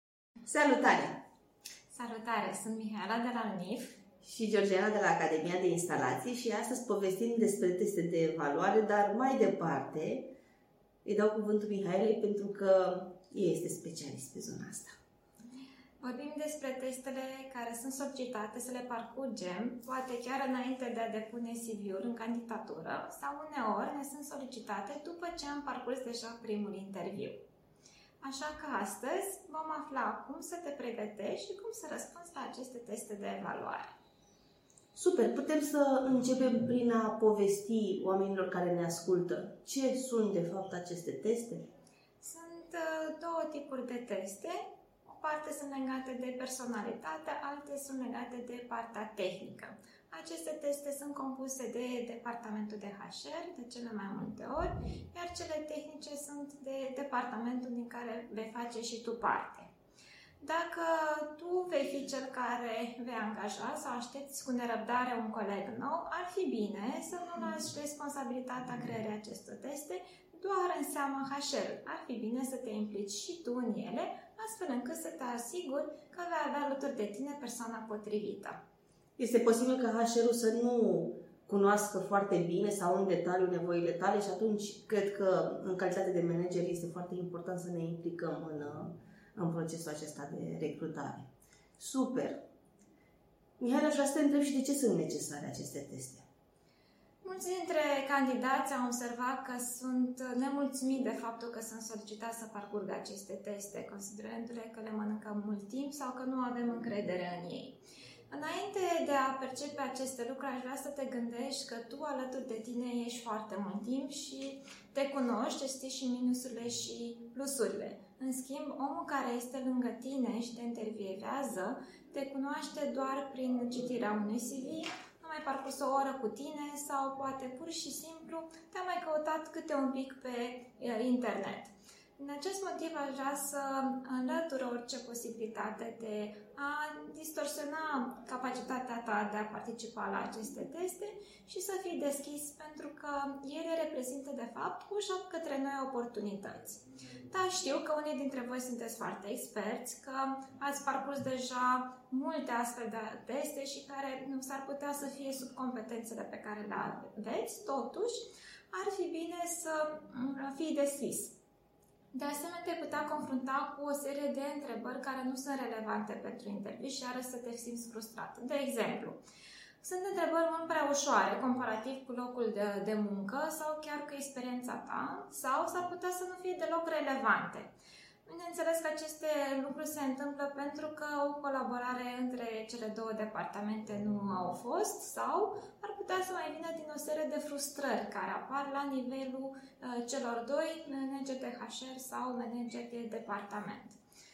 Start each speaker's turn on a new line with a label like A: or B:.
A: Salutare!
B: Salutare! Sunt Mihaela de la UNIF
A: și Georgiana de la Academia de Instalații și astăzi povestim despre teste de evaluare, dar mai departe îi dau cuvântul Mihaelei pentru că este specialist pe zona asta.
B: Vorbim despre testele care sunt solicitate să le parcurgem, poate chiar înainte de a depune CV-ul în candidatură sau uneori ne sunt solicitate după ce am parcurs deja primul interviu. Așa că astăzi vom afla cum să te pregătești și cum să răspunzi la aceste teste de evaluare.
A: Super! Putem să începem prin a povesti oamenilor care ne ascultă ce sunt de fapt aceste teste?
B: Sunt uh, două tipuri de teste parte sunt legate de personalitate, alte sunt legate de partea tehnică. Aceste teste sunt compuse de departamentul de HR de cele mai multe ori, iar cele tehnice sunt de departamentul din care vei face și tu parte. Dacă tu vei fi cel care vei angaja sau aștepți cu nerăbdare un coleg nou, ar fi bine să nu lași responsabilitatea creării acestor teste doar în seama HR. Ar fi bine să te implici și tu în ele, astfel încât să te asiguri că vei avea alături de tine persoana potrivită.
A: Este posibil ca HR-ul să nu cunoască foarte bine sau în detaliu nevoile tale și atunci cred că în calitate de manager este foarte important să ne implicăm în, în procesul acesta de recrutare. Super! Mihai, aș vrea să te întreb și de ce sunt necesare aceste teste.
B: Mulți dintre candidați au observat că sunt nemulțumiți de faptul că sunt solicitați să parcurgă aceste teste, considerându-le că le mănâncă mult timp sau că nu avem încredere în ei. Înainte de a percepe aceste lucruri, aș vrea să te gândești că tu alături de tine ești foarte mult timp și te cunoști, știi și minusurile și plusurile. În schimb, omul care este lângă tine și te intervievează, te cunoaște doar prin citirea unui CV, mai parcurs o oră cu tine sau poate pur și simplu te-a mai căutat câte un pic pe internet. Din acest motiv aș vrea să înlătur orice posibilitate de a distorsiona capacitatea ta de a participa la aceste teste și să fii deschis pentru că ele reprezintă de fapt ușa către noi oportunități. Da, știu că unii dintre voi sunteți foarte experți, că ați parcurs deja multe astfel de teste și care nu s-ar putea să fie sub competențele pe care le aveți, totuși ar fi bine să fii deschis de asemenea, te putea confrunta cu o serie de întrebări care nu sunt relevante pentru interviu și are să te simți frustrat. De exemplu, sunt întrebări mult prea ușoare comparativ cu locul de, de muncă sau chiar cu experiența ta sau s-ar putea să nu fie deloc relevante. Bineînțeles că aceste lucruri se întâmplă pentru că o colaborare între cele două departamente nu au fost sau ar putea să mai vină din o serie de frustrări care apar la nivelul uh, celor doi, manager de HR sau manager de departament.